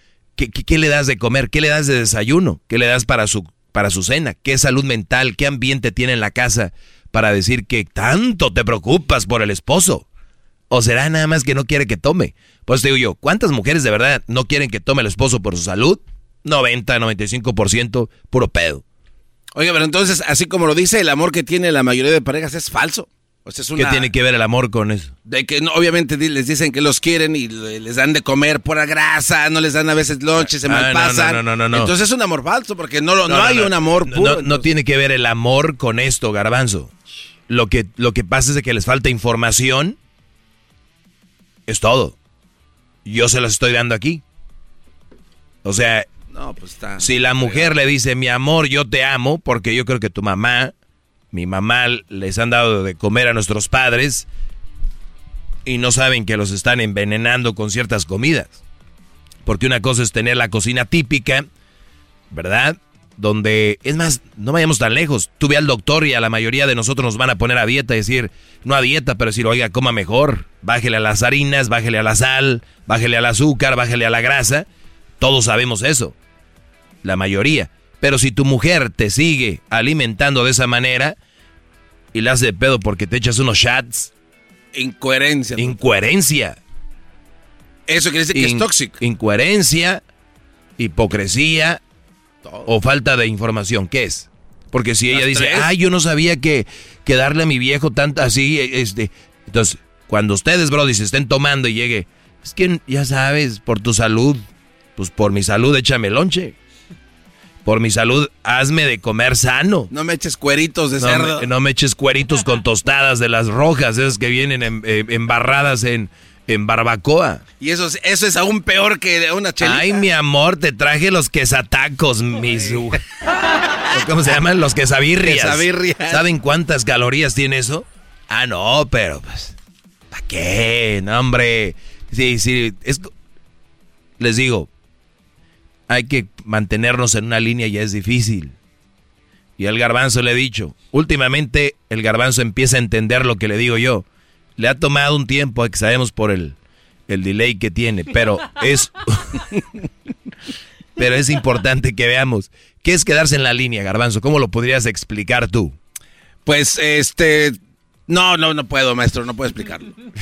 ¿Qué, qué, le das de comer? ¿Qué le das de desayuno? ¿Qué le das para su, para su cena? ¿Qué salud mental? ¿Qué ambiente tiene en la casa para decir que tanto te preocupas por el esposo? ¿O será nada más que no quiere que tome? Pues te digo yo, ¿cuántas mujeres de verdad no quieren que tome el esposo por su salud? 90, 95%, puro pedo. Oiga, pero entonces, así como lo dice, el amor que tiene la mayoría de parejas es falso. O sea, es una... ¿Qué tiene que ver el amor con eso? De que no, obviamente les dicen que los quieren y le- les dan de comer pura grasa, no les dan a veces lonche, se Ah, no, malpasan. no, no, no, no. Entonces es un amor falso porque no, no, No, no, hay no. un amor No, puro. No, no tiene que ver el amor con esto, garbanzo. Lo que, lo que pasa es de que les falta información. Es todo. Yo se las estoy dando aquí. O sea, No, pues está. si la mujer le dice, mi amor, yo te amo, porque yo creo que tu mamá, mi mamá les han dado de comer a nuestros padres y no saben que los están envenenando con ciertas comidas. Porque una cosa es tener la cocina típica, ¿verdad? Donde, es más, no vayamos tan lejos. Tú ve al doctor y a la mayoría de nosotros nos van a poner a dieta y decir, no a dieta, pero decir, oiga, coma mejor. Bájele a las harinas, bájele a la sal, bájele al azúcar, bájele a la grasa. Todos sabemos eso. La mayoría. Pero si tu mujer te sigue alimentando de esa manera y la hace de pedo porque te echas unos shots. Incoherencia. Incoherencia. Eso quiere decir que es tóxico. Incoherencia, hipocresía o falta de información. ¿Qué es? Porque si ella Las dice, tres. ay, yo no sabía que, que darle a mi viejo tanto así, este. Entonces, cuando ustedes, Brody, se estén tomando y llegue, es que ya sabes, por tu salud, pues por mi salud, échame lonche. Por mi salud, hazme de comer sano. No me eches cueritos de No cerdo. me, no me eches cueritos con tostadas de las rojas, esas que vienen en- eh, embarradas en, en barbacoa. Y eso, es- eso es aún peor que una chelita. Ay, mi amor, te traje los quesatacos, mis... ¿O ¿Cómo se llaman? Los quesabirrias. Quesabirrias. ¿Saben cuántas calorías tiene eso? Ah, no, pero pues... ¿Para qué? No, hombre. Sí, sí, es... Les digo, hay que mantenernos en una línea y es difícil. Y al garbanzo le he dicho, últimamente el garbanzo empieza a entender lo que le digo yo. Le ha tomado un tiempo, que sabemos por el, el delay que tiene, pero es... pero es importante que veamos. ¿Qué es quedarse en la línea, garbanzo? ¿Cómo lo podrías explicar tú? Pues, este... No, no, no puedo, maestro, no puedo explicarlo.